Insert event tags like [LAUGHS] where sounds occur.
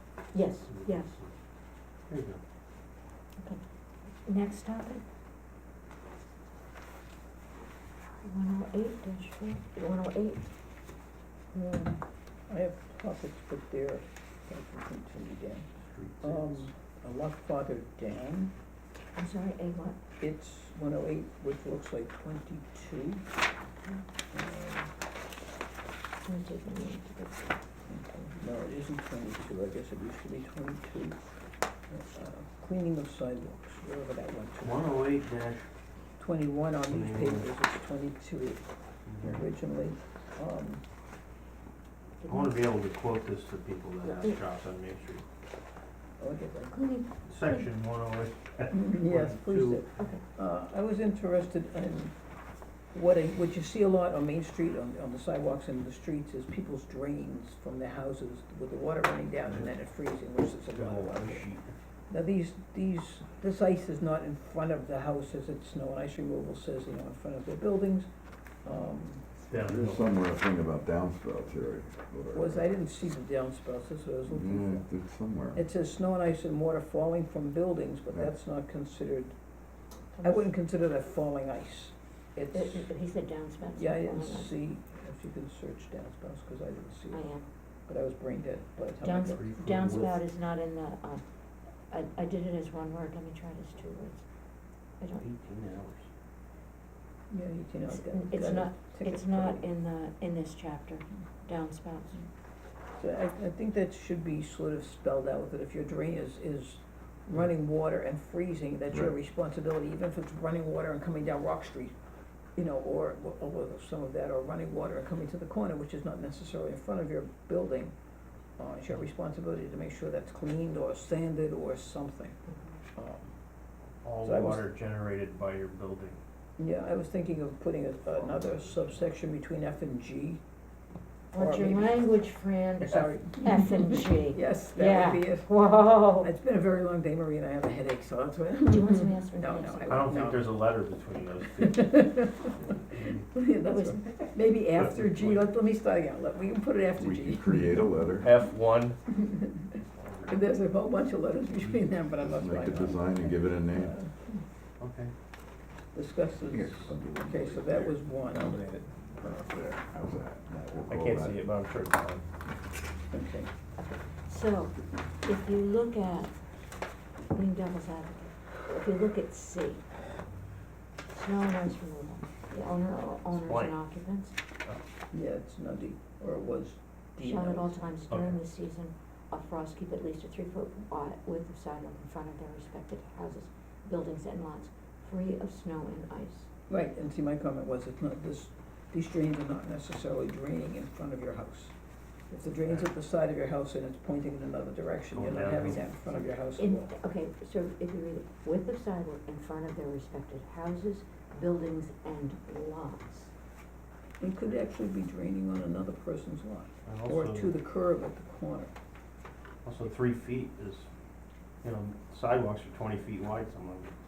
Yes, yes. There you go. Next topic? One oh eight dash four, one oh eight. Um, I have topics, but they're, I can continue down. Street sales. Um, a lot farther down, I'm sorry, A what? it's one oh eight, which looks like twenty-two. Um, I'm taking the name to the- Okay, No, it isn't twenty-two, I guess it used to be twenty-two. Uh, Cleaning of sidewalks, wherever that went to. One oh eight dash, Twenty-one on these Twenty-one. papers, it's twenty-two originally. Um, I wanna be able to quote this to people that Yeah. have shops on Main Street. I'll oh, get that. Cleaning, Section one oh eight. Yes, please do. okay, Uh, I was interested in what I, what you see a lot on Main Street, on, on the sidewalks and the streets, is people's drains from their houses with the water running down and then it freezing, which is a lot of water. Now, these, these, this ice is not in front of the houses, it's snow and ice removal says, you know, in front of their buildings. Um, There's somewhere a thing about downspouts, Harry. or- was, I didn't see the downspouts, that's what I was Yeah, looking it's somewhere. for. It says snow and ice and water falling from buildings, but Mm. Yeah. that's not considered, I wouldn't consider that falling ice. It's. Uh, uh, he said downspouts. Yeah, I Oh didn't my God. see, if you can search downspouts, because I didn't see I it, am, but I was brain dead by the time I Downs- got. downspout is not in the, uh, I, I did it as one word, let me try it as two words. I don't, Eighteen hours. Yeah, you can, It's- I've got, it's got a not- ticket it's for not it. in the, in this chapter, downspouts. Mm-hmm. So I, I think that should be sort of spelled out, that if your drain is, is running water and freezing, that's your Right. responsibility, even if it's running water and coming down Rock Street, you know, or, or with some of that, or running water and coming to the corner, which is not necessarily in front of your building, uh, it's your responsibility to make sure that's cleaned or sanded or something, um. All So I was- water generated by your building. Yeah, I was thinking of putting a- another subsection between F and G. What's Or your maybe- language, friend? Sorry. F and G. [LAUGHS] Yes, Yeah. that would be it. Whoa. It's been a very long day, Marie, and I have a headache, so that's why. Do you want [LAUGHS] some yes or No, no? no, I I don't won't. think no. there's a letter between those two. [LAUGHS] [LAUGHS] Yeah, [LAUGHS] That that's was, what- Maybe after G, let, let me start again, let, we can put it after We can G. create a letter, [LAUGHS] F one. And [LAUGHS] there's a whole bunch of letters between them, but I'm not make a writing them. design and give it a name. Uh, Okay. Discuss Yeah, this, something like okay, so that. that was one, Right there, how's that? We'll I call can't that- see it, but I'm sure it's on. okay. so, if you look at, being devil's advocate, if you look at C, snow and ice removal, the owner or owners Blank. and occupants Yeah, it's not D, or it was D. shall at now. all times during the season of frost keep at least a three-foot wide width of sidewalk in front of their respective houses, buildings and lots, free of snow and ice. Right, and see, my comment was, it's not, this, these drains are not necessarily draining in front of your house. If the drain's at the side of your house and it's pointing in another direction, you're Going not having downhill. that in front of your house at In, all. okay, so if you read it, width of sidewalk in front of their respective houses, buildings and lots. It could actually be draining on another person's lot, And or also- to the curb at the corner. Also, three feet is, you know, sidewalks are twenty feet wide, someone,